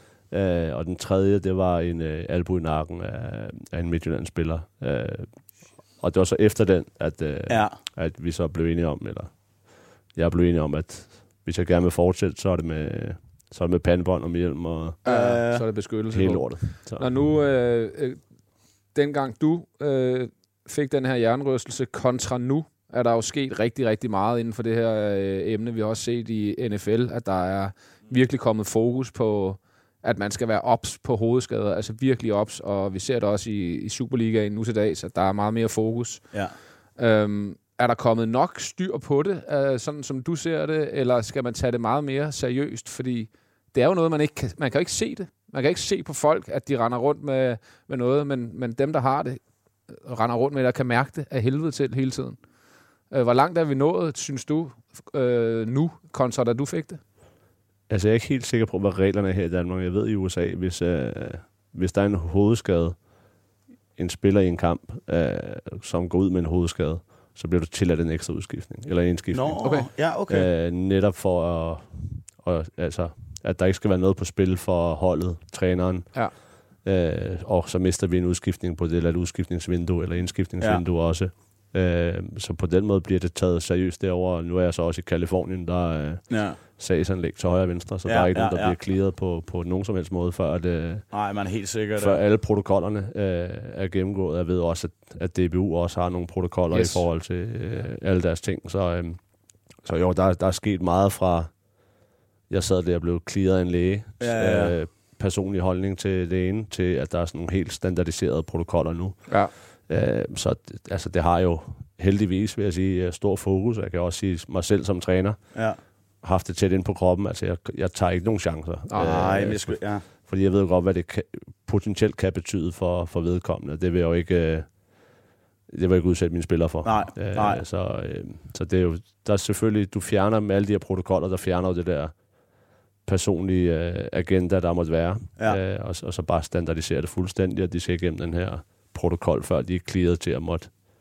Ja. Øh, og den tredje, det var en øh, albu i nakken af, af en Midtjylland-spiller. Øh, og det var så efter den, at, øh, Ja. at vi så blev enige om, eller jeg blev enig om, at hvis jeg gerne vil fortsætte, så er det med, så er det med pandebånd og med hjelm og øh, Ja, så er det beskyttelse hele på. lortet. Så. Når nu, øh, øh, dengang du øh, fik den her jernrystelse kontra nu, er der jo sket rigtig, rigtig meget inden for det her øh, emne. Vi har også set i NFL, at der er virkelig kommet fokus på, at man skal være ops på hovedskader, altså virkelig ops, og vi ser det også i, i Superligaen nu til dags, at der er meget mere fokus. Ja. Øhm, er der kommet nok styr på det, øh, sådan som du ser det, eller skal man tage det meget mere seriøst? Fordi det er jo noget, man ikke kan, man kan jo ikke se det. Man kan ikke se på folk, at de render rundt med, med noget, men, men dem, der har det, øh, render rundt med det og kan mærke det af helvede til hele tiden. Øh, hvor langt er vi nået, synes du, øh, nu, kontra da du fik det? Altså, jeg er ikke helt sikker på, hvad reglerne er her i Danmark. Jeg ved i USA, hvis, øh, hvis der er en hovedskade, en spiller i en kamp, øh, som går ud med en hovedskade, så bliver du tilladt en ekstra udskiftning, eller en indskiftning. Nå, Okay. ja, okay. Øh, netop for at, og, altså, at der ikke skal være noget på spil for holdet, træneren. Ja. Øh, og så mister vi en udskiftning på det, eller et udskiftningsvindue, eller indskiftningsvindue ja. også. Øh, så på den måde bliver det taget seriøst derover. Nu er jeg så også i Kalifornien, der øh, Ja. sagsanlæg til højre og venstre, så Ja, der er ikke ja, nogen, der ja. bliver clearet på, på nogen som helst måde, før, at, øh, Nej, man er helt sikkert. før alle protokollerne øh, er gennemgået. Jeg ved også, at, at DBU også har nogle protokoller Yes. yes. i forhold til øh, alle deres ting. Så, øh, så jo, der, der er sket meget fra, jeg sad der og blev clearet af en læge, Ja, ja, ja. Øh, personlig holdning til det ene, til at der er sådan nogle helt standardiserede protokoller nu. Ja. Øh, så d- altså, det har jo heldigvis, vil jeg sige, øh, stor fokus. Jeg kan også sige mig selv som træner, Ja. haft det tæt ind på kroppen. Altså, jeg, jeg tager ikke nogen chancer. Øh, Nej, men jeg skulle- ja. Fordi jeg ved jo godt, hvad det kan, potentielt kan betyde for, for vedkommende. Det vil jeg jo ikke, øh, det vil jeg ikke udsætte mine spillere for. Nej, nej. Så, øh, så det er jo, der er selvfølgelig, du fjerner med alle de her protokoller, der fjerner jo det der personlige øh, agenda, der måtte være. Ja. Øh, og, så- og så bare standardisere det fuldstændig, og de skal igennem den her protokol, før de er clearet til at måtte